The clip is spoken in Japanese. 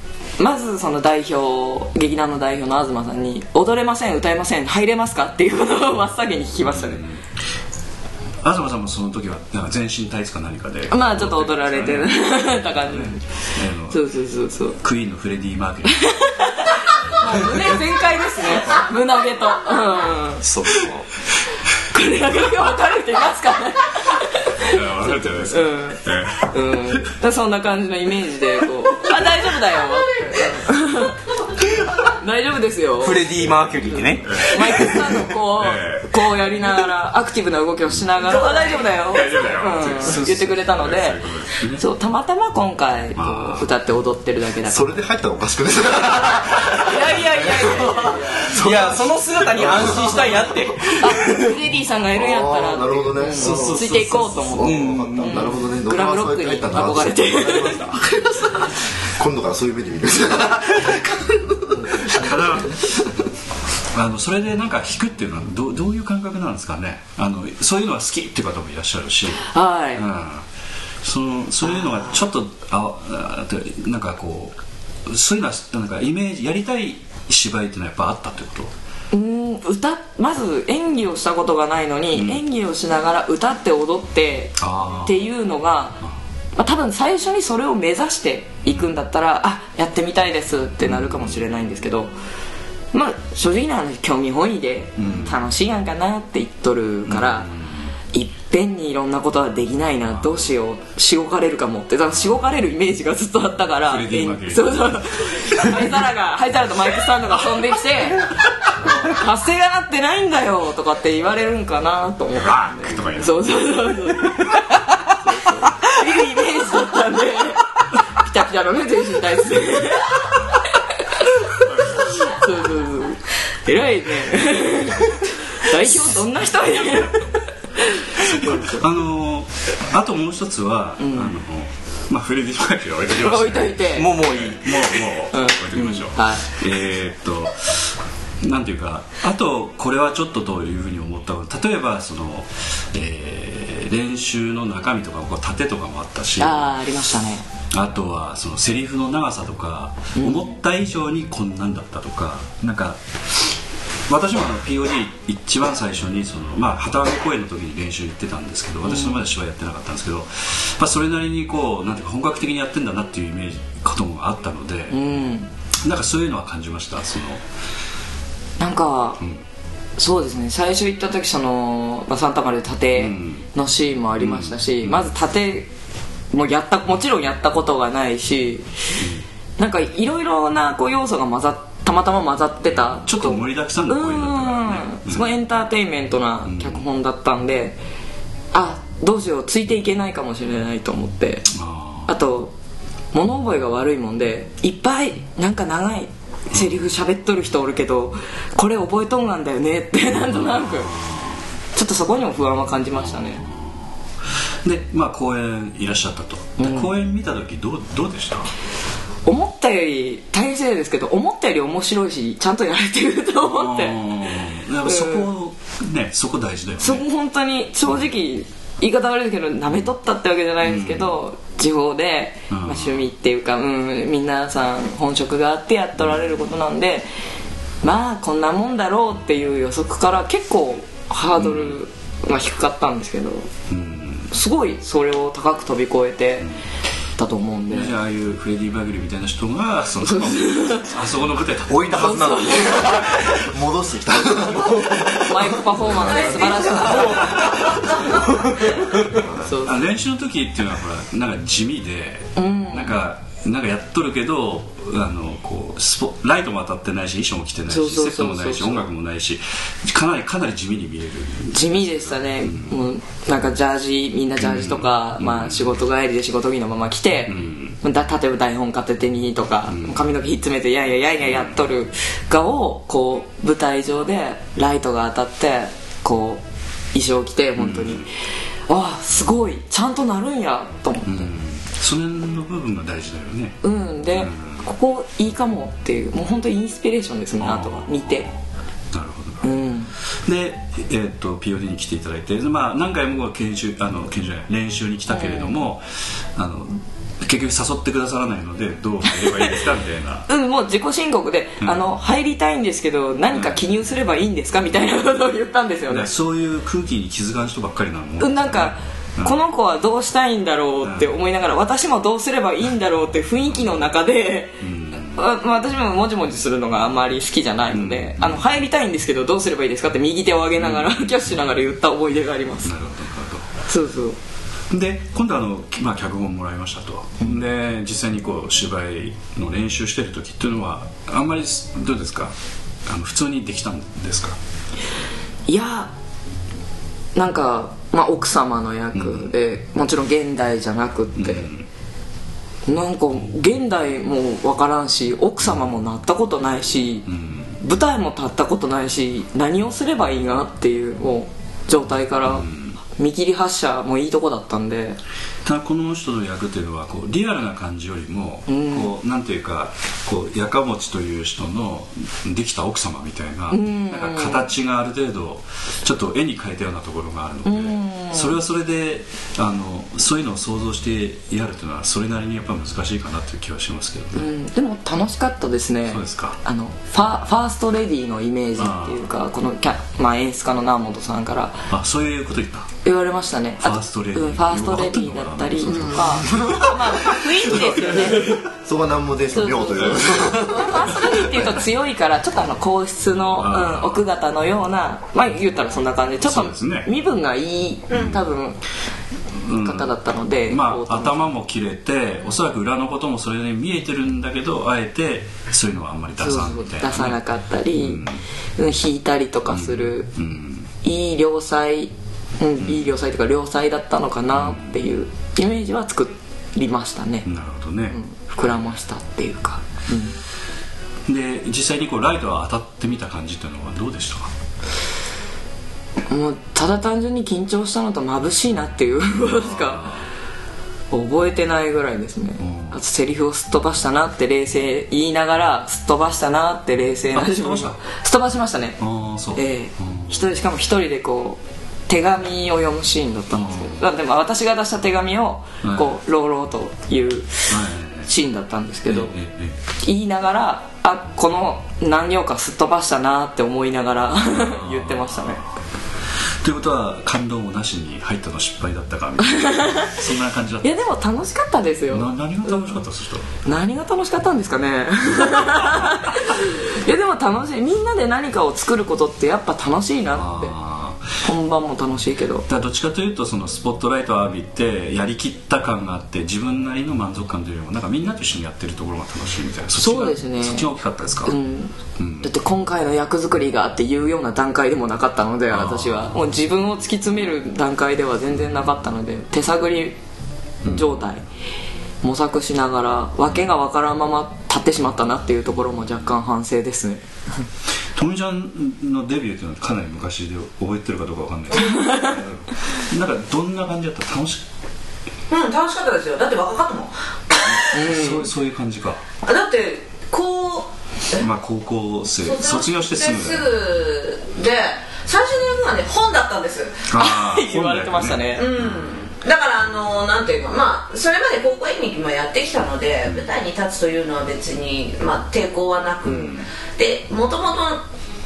まずその代表劇団の代表の東さんに「踊れません歌えません入れますか?」っていうことを真っ先に聞きましたね、東さんもその時はなんか全身タイツか何かでまあちょっと踊られてね た感じ、あのそうそうそうそうクイーンのフレディ・マーケルあー胸全開 ですね胸毛とうんそうこれなかなか分かる人いますかね分かるじゃないですか、ええうんだからそんな感じのイメージでこう「あ大丈 夫だよ」大丈夫ですよフレディ・マーキュリーでねマイクスタンドこえうこうやりながらアクティブな動きをしながら「あ大丈夫だよ」大丈夫だようん言ってくれたのでそういうことですねそうたまたま今回こあーう歌って踊ってるだけだかそれで入ったらおかしくないですからいやいやいやいやいやその姿に安心したいなってあフレディさんがいるんやったあらーなるほどねそうそうついていこうと思ってなるほどねグラムロックに憧れてわかりま したわかりました今度からそういう目で見るただあのそれでなんか弾くっていうのはどどういう感覚なんですかねあのそういうのは好きっていう方もいらっしゃるし、はい、うん、そのそういうのがちょっとああでなんかこうそういうのはなんかイメージやりたい芝居っていうのはやっぱあったってことうーん歌まず演技をしたことがないのに、演技をしながら歌って踊ってあーっていうのが、まあ、多分最初にそれを目指していくんだったらあやってみたいですってなるかもしれないんですけど、まあ、正直な話興味本位で楽しいやんかなって言っとるから。いっぺんにいろんなことはできないなどうしようしごかれるかもってだからしごかれるイメージがずっとあったからフレディマーキュリーそうそう灰皿が灰皿とマイクスタンドが飛んできて発声がなってないんだよとかって言われるんかなと思ってバックとか言うそうそうそうそうそうそういうイメージだったんでピタピタのね全身体質でそうそうそう偉いね代表どんな人みたいなあのあともう一つは、あのまあ、フレディ・マーキュリーは置いときまし置ょいといてもうもうももういいう置いときましょう、はいえーっとなんていうかあとこれはちょっとどういうふうに思ったの例えばその、えー練習の中身とかこう縦とかもあったしああありましたねあとはそのセリフの長さとか、思った以上にこんなんだったとかなんか私もあの POD 一番最初にその、まあ、旗揚げ公演の時に練習行ってたんですけど私のまだ芝居やってなかったんですけど、まあ、それなりにこうなんていうか本格的にやってんだなっていうイメージこともあったので、うんなんかそういうのは感じましたそのなんか、そうですね最初行った時その、まあ、サンタマルで盾のシーンもありましたし、まず盾もやったもちろんやったことがないし、なんかいろいろなこう要素が混ざったまたま混ざってたちょっと盛りだくさんの公演だったからねうーんすごいエンターテインメントな脚本だったんで、あどうしようついていけないかもしれないと思ってああと物覚えが悪いもんでいっぱいなんか長いセリフ喋っとる人おるけどこれ覚えとんなんだよねってなんとなくちょっとそこにも不安は感じましたねーでまあ公演いらっしゃったと、で公演見た時どうどうでした思ったより大変ですけど思ったより面白いしちゃんとやれてると思ってうんやっぱそこ、ねそこ大事だよねそこ本当に正直言い方悪いですけど舐めとったってわけじゃないんですけど、地方で、うんまあ、趣味っていうか、うん、みんなさん本職があってやっとられることなんでまあこんなもんだろうっていう予測から結構ハードルが低かったんですけど、すごいそれを高く飛び越えてたと思うんで、じゃあああいうフレディ・バーグリーみたいな人がそのあそこの舞台立置いたはずなのに戻してき たマイクパフォーマンスが素晴らしかったそうあ練習の時っていうのはほらなんか地味で、なんかなんかやっとるけどあのこうスポライトも当たってないし衣装も着てないそうしそうセそうットもないしそうそ音う楽もないしかなりかなり地味に見える地味でしたね、もうなんかジャージみんなジャージとか、まあ、仕事帰りで仕事着のまま来て、だ例えば台本片手にとか、髪の毛ひっつめてやいやいやいややっとるがをこう舞台上でライトが当たってこう衣装着て本当に、ああすごいちゃんとなるんやと思って、その辺の部分が大事だよねうん、で、ここいいかもっていうもう本当にインスピレーションですねあとは見てなるほど、で、えーっと POD に来ていただいて、でまあ、何回も研修あの研修じゃない練習に来たけれども、あの結局誘ってくださらないのでどうすればいいですかみたいなうん、もう自己申告で、あの入りたいんですけど何か記入すればいいんですかみたいなことを言ったんですだよかねら、そういう空気に気づかん人ばっかりなのもんうん、なんか、この子はどうしたいんだろうって思いながら、私もどうすればいいんだろうって雰囲気の中で、わ私ももじもじするのがあんまり好きじゃないので、あの入りたいんですけどどうすればいいですかって右手を上げながら、 キャッシュしながら言った思い出がありますなるほどなるほどそうそうで今度あの、まあ、脚本もらいましたと、で実際にこう芝居の練習してる時っていうのはあんまりすどうですかあの普通にできたんですかいやなんか、まあ、奥様の役で、もちろん現代じゃなくって、なんか現代も分からんし奥様もなったことないし、舞台も立ったことないし何をすればいいなっていうもう状態から、見切り発車もいいとこだったんでただこの人の役っていうのはこうリアルな感じよりも、こうなんていうかこうやかもちという人のできた奥様みたいな,、なんか形がある程度ちょっと絵に描いたようなところがあるので、それはそれであのそういうのを想像してやるというのはそれなりにやっぱ難しいかなという気はしますけどね、うんでも楽しかったですねそうですかあのファファーストレディーのイメージっていうかこのキャ、まあ、演出家の南本さんからあそういうこと言った言われましたねあとファーストレディーうんファーストレディーだったりとかよくまあ雰囲気ですよねそこは南も電子の妙というファーストレディーっていうと強いからちょっとあの皇室の、あうん、奥方のようなまあ言ったらそんな感じでちょっそうでとすね身分がいい、多分方だったので、まこうあ、頭も切れておそらく裏のこともそれで見えてるんだけどあえてそういうのはあんまり出そうさんそうみたい出なねさなかったり、うん引いたりとかする、うんいい良妻、うん、いい良妻というか良妻だったのかなっていうイメージは作りましたね、なるほどね、膨らましたっていうか、で実際にこうライトが当たってみた感じっていうのはどうでしたかもうただ単純に緊張したのと眩しいなっていう しか覚えてないぐらいですね、うんあとセリフをすっ飛ばしたなって冷静言いながらすっ飛ばしたなって冷静なあすっ飛ばしたすっ飛ばしましたねああそう、ええうん一人しかも一人でこう手紙を読むシーンだったんですけど、でも私が出した手紙をはいこう朗々と言うはいシーンだったんですけど、えええ言いながらあこの何行かすっ飛ばしたなって思いながら 言ってましたねえということは感動もなしに入ったの失敗だったかみたい なそんな感じだっいたやでも楽しかったですよな何が楽しかったそしたら何が楽しかったんですかね いやでも楽しいみんなで何かを作ることってやっぱ楽しいなってああ本番も楽しいけどだからどっちかというとそのスポットライトを浴びてやりきった感があって自分なりの満足感というよりもなんかみんなと一緒にやってるところが楽しいみたいなっちがそうですねそっちが大きかったですか、うんだって今回の役作りがっていうような段階でもなかったのであー私はもう自分を突き詰める段階では全然なかったので手探り状態、模索しながら訳が分からんまま立ってしまったなっていうところも若干反省ですねトミちゃんのデビューっていうのはかなり昔で覚えてるかどうかわかんないですけ どなんかどんな感じだった楽しうん楽しかったですよだって若かったもんそうそういう感じかあだってこうまあ高校生卒卒業してすぐすぐで最初の役がね本だったんですあー 言われてましたねうんだからあのなんていうかまあそれまで高校演劇もやってきたので、舞台に立つというのは別に、まあ、抵抗はなく、でもとも